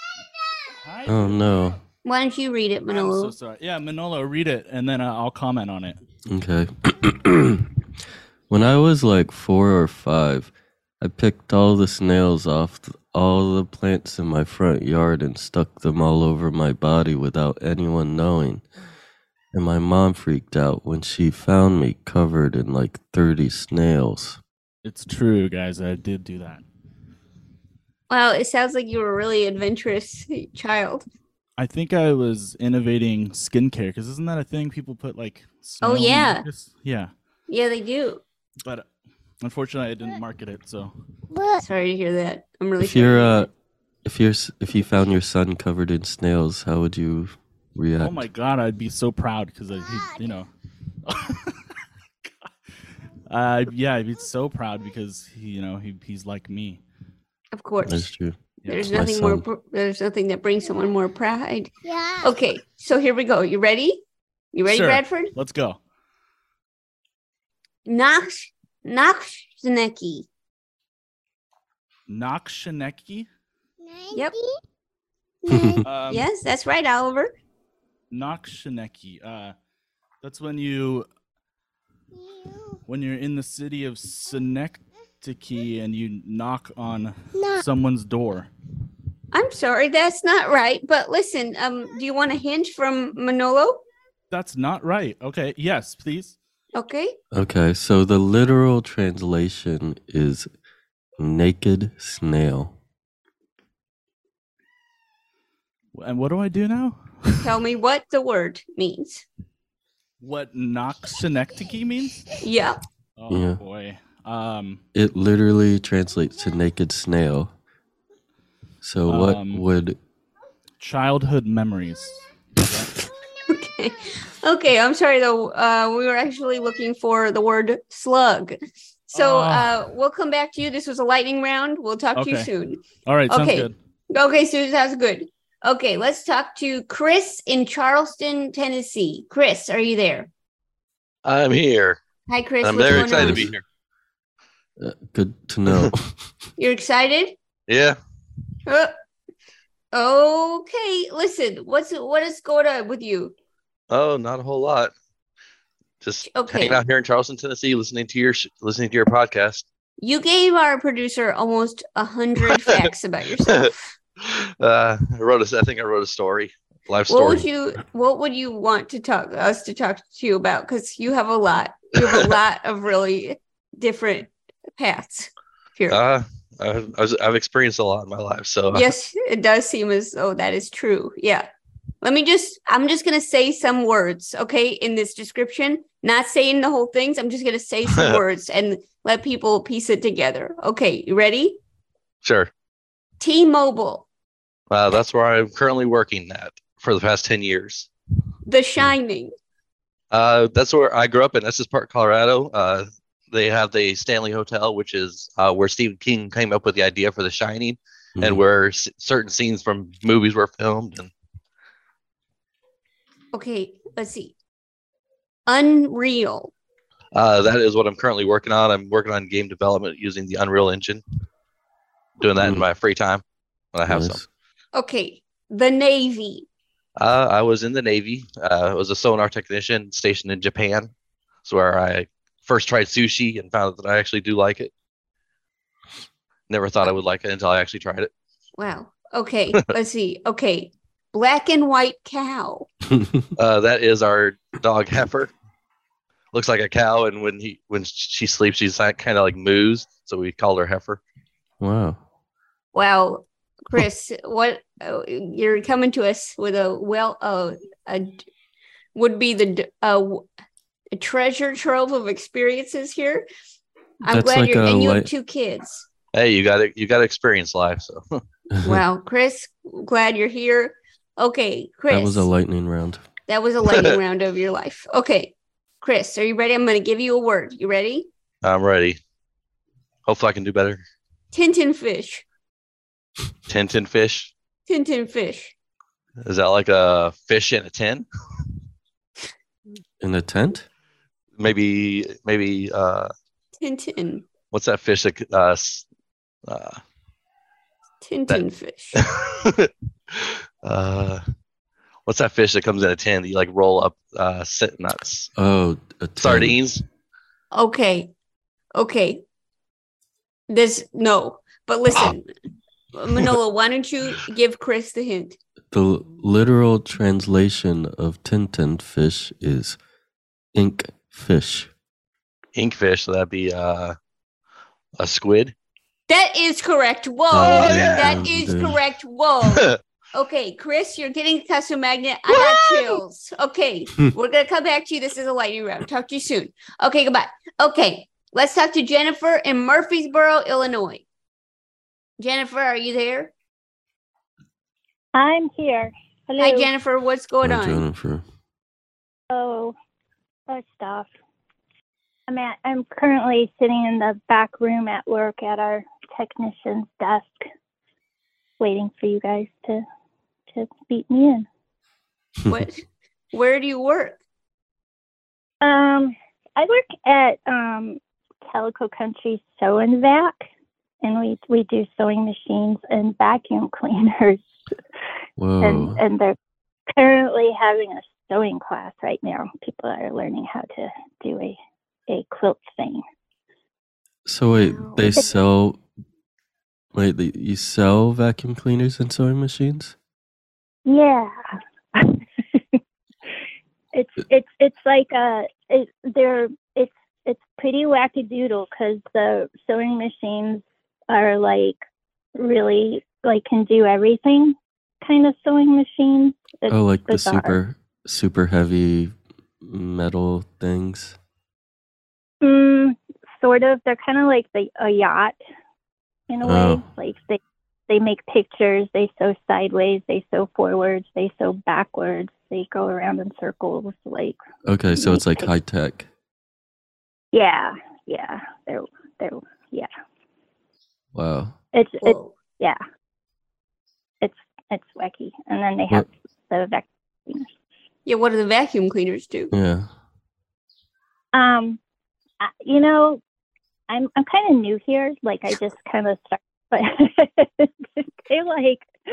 Hi. Oh no. Why don't you read it, I'm so Manolo? sorry. Yeah, Manolo, read it, and then uh, I'll comment on it. Okay. when I was like four or five, I picked all the snails off th- all the plants in my front yard and stuck them all over my body without anyone knowing. And my mom freaked out when she found me covered in like 30 snails. It's true, guys. I did do that. Wow, it sounds like you were a really adventurous child. I think I was innovating skincare because isn't that a thing people put like? snail in Oh, yeah. mucus? yeah. Yeah, they do. But unfortunately, I didn't market it. So Sorry to hear that. I'm really If you're sorry. uh, if you're s- if you found your son covered in snails, how would you react? Oh my god, I'd be so proud because I, he- you know. uh, yeah, I'd be so proud because he, you know he, he's like me. of course. That's true. There's My nothing more. son. pr- There's nothing that brings someone more pride. Yeah. Okay, so here we go. You ready? You ready, Sure. Bradford? Let's go. Nash Nashzneki. Nakshineki. Yep. Nike. Um, yes, that's right, Oliver. Nakshineki. Uh, that's when you when you're in the city of Synecdoche and you knock on Knock. someone's door. I'm sorry, that's not right. But listen, um, do you want a hint from Manolo? That's not right. Okay. Yes, please. Okay. Okay, so the literal translation is naked snail. And what do I do now? Tell me what the word means. What Nakshineki means? Yeah. Oh Yeah. boy. Um It literally translates to naked snail. So what Um, would childhood memories. Okay. Okay. I'm sorry though. Uh, we were actually looking for the word slug. So uh, we'll come back to you. This was a lightning round. We'll talk to you Ah. Okay. soon. All right, sounds Okay. good. Okay, Susan, that's good. Okay, let's talk to Chris in Charleston, Tennessee. Chris, are you there? I'm here. Hi, Chris. I'm what's very going excited to on? be here. uh, good to know? You're excited? Yeah. Uh, Oh, okay, listen. What's what is going on with you? Oh, not a whole lot. Just Okay. hanging out here in Charleston, Tennessee, listening to your sh- listening to your podcast. You gave our producer almost a hundred facts about yourself. uh, I wrote a. I think I wrote a story, life What story. would you What would you want to talk us to talk to you about? Because you have a lot. You have a lot of really different paths here. uh, I, I was, I've experienced a lot in my life, so uh, yes, it does seem as though that is true. Yeah. Let me just, I'm just going to say some words, okay, in this description. Not saying the whole things. I'm just going to say some words and let people piece it together. Okay, you ready? sure. T Mobile, Uh, that's where I'm currently working at for the past ten years. The Shining, Uh, that's where I grew up in Estes Park, Colorado. Uh, they have the Stanley Hotel, which is uh, where Stephen King came up with the idea for The Shining, and where s- certain scenes from movies were filmed. And okay, let's see. Unreal, uh, that is what I'm currently working on. I'm working on game development using the Unreal Engine, doing that in Mm. my free time when I have Nice. some. okay, The Navy, Uh, I was in the Navy. Uh, I was a sonar technician stationed in Japan. That's where I first tried sushi and found that I actually do like it. Never thought I would like it until I actually tried it. wow, okay, let's see, okay, Black and White Cow, Uh, that is our dog Heifer. Looks like a cow, and when he when she sleeps, she's like, kind of like moos. So we called her Heifer. wow. Wow, Chris, what uh, you're coming to us with a well, uh, a d- would be the d- uh, w- a treasure trove of experiences here. I'm That's glad like you're a and you have light- two kids. Hey, you got to you got to experience life. So Wow, Chris, glad you're here. Okay, Chris, that was a lightning round. that was a lightning round of your life. Okay, Chris, are you ready? I'm going to give you a word. You ready? I'm ready. Hopefully, I can do better. Tintin fish. Tintin fish. Tintin fish. Is that like a fish in a tin? In a tent? Maybe maybe uh, Tintin. what's that fish that c- uh, s- uh, Tintin fish. uh, what's that fish that comes in a tin that you like roll up uh, sit nuts, Oh, a tin. sardines? Okay. Okay. This no. But listen, Oh. Manolo, why don't you give Chris the hint? The literal translation of Tintin fish is ink fish. Inkfish, so that'd be uh, a squid. That is correct. Whoa. Oh, yeah. That is Dude. correct. Whoa. Okay, Chris, you're getting a custom magnet. I got chills. Okay, Hmm. we're gonna come back to you. This is a lightning round. Talk to you soon. Okay, goodbye. Okay, let's talk to Jennifer in Murfreesboro, Illinois. Jennifer, are you there? I'm here. Hello. Hi, Jennifer. What's going Hi, on? Jennifer. Oh, first off, I'm at, I'm currently sitting in the back room at work at our technician's desk, waiting for you guys to to beat me in. Hmm. What? Where do you work? Um, I work at um Calico Country Sew and Vac, and we we do sewing machines and vacuum cleaners, Whoa. and and they're currently having a sewing class right now. People are learning how to do a a quilt thing. So wait, they Wow. sell. Wait, the, you sell vacuum cleaners and sewing machines? Yeah. it's it's it's like uh it they're it's it's pretty wackadoodle because the sewing machines are like really like can do everything kind of sewing machines. It's oh, like the bizarre. super super heavy metal things. Mm, sort of. They're kind of like the a yacht in a Oh. way. Like they they make pictures. They sew sideways. They sew forwards. They sew backwards. They go around in circles. Like Okay, so it's like Okay. high tech. Yeah, yeah. They're they're Wow. it's it's Whoa. yeah. It's it's wacky. And then they have What- the vac Yeah, what do the vacuum cleaners do? Yeah. um I, you know, I'm I'm kinda new here. Like I just kinda start but they like